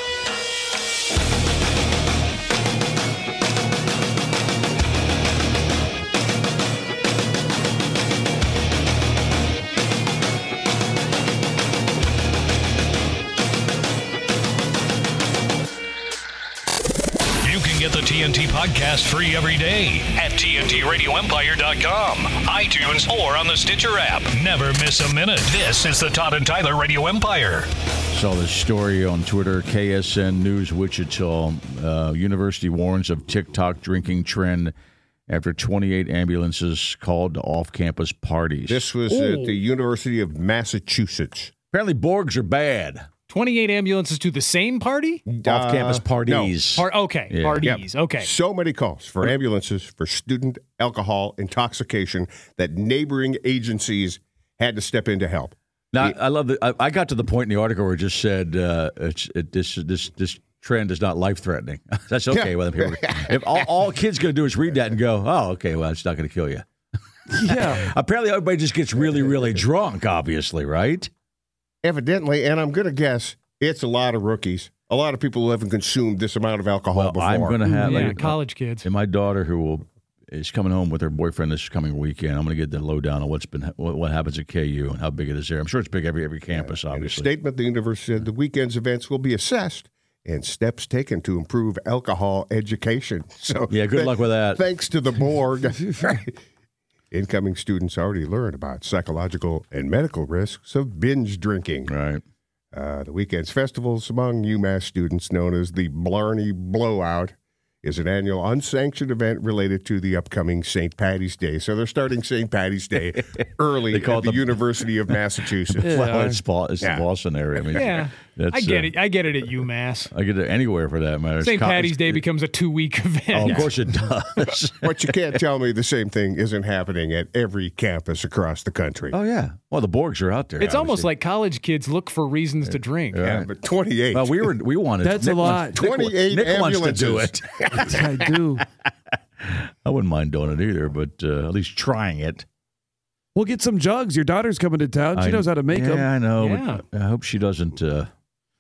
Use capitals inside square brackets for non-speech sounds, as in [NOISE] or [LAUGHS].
You can get the TNT podcast free every day at TNTRadioEmpire.com, iTunes, or on the Stitcher app. Never miss a minute. This is the Todd and Tyler Radio Empire. Saw this story on Twitter, KSN News Wichita. Uh, university warns of TikTok drinking trend after 28 ambulances called to off campus parties. This was at the University of Massachusetts. Apparently, Borgs are bad. 28 ambulances to the same party? off campus parties. Par- okay, Yeah. parties. Okay. So many calls for ambulances for student alcohol intoxication that neighboring agencies had to step in to help. Now, I love that. I, I got to the point in the article where it just said uh, it's, it, this this this trend is not life threatening. [LAUGHS] That's okay Yeah. with people. If all, all kids going to do is read that and go, oh, okay, well, it's not going to kill you. Yeah. [LAUGHS] Apparently, everybody just gets really, really drunk. Obviously, right? Evidently, and I'm going to guess it's a lot of rookies, a lot of people who haven't consumed this amount of alcohol Well, before. I'm going to have yeah, like, college kids. and my daughter who will is coming home with her boyfriend this coming weekend. I'm going to get the lowdown on what's been what, what happens at KU and how big it is there. I'm sure it's big every every campus, In a obviously. statement, the university said the weekend's events will be assessed and steps taken to improve alcohol education. [LAUGHS] So Yeah, good luck with that. Thanks to [LAUGHS] the Borg. Incoming students already learn about psychological and medical risks of binge drinking. Right. Uh, the weekend's festivals among UMass students, known as the Blarney Blowout, is an annual unsanctioned event related to the upcoming St. Patty's Day. So they're starting St. [LAUGHS] Patty's Day early They at call the, it the- University [LAUGHS] of Massachusetts. Well, it's, Bo- it's Yeah. the Boston area. I mean, Yeah. that's, I get uh, it. I get it at UMass. I get it anywhere for that matter. It's St. co- Patty's it's- Day becomes a two [LAUGHS] week Oh, event. of course it [LAUGHS] does. But you can't tell me the same thing isn't happening at every campus across the country. oh yeah. Well, the Borgs are out there. It's almost obviously. like college kids look for reasons to drink. yeah, but 28. Well, we were we wanted. That's Nick a lot. Wants, Nick wa- 28 Nick wants to do it. [LAUGHS] ambulances. I do. I wouldn't mind doing it either, but uh, at least trying it. We'll get some jugs. Your daughter's coming to town. She I- knows how to make yeah, them. I know. Yeah. But I hope she doesn't. Uh, I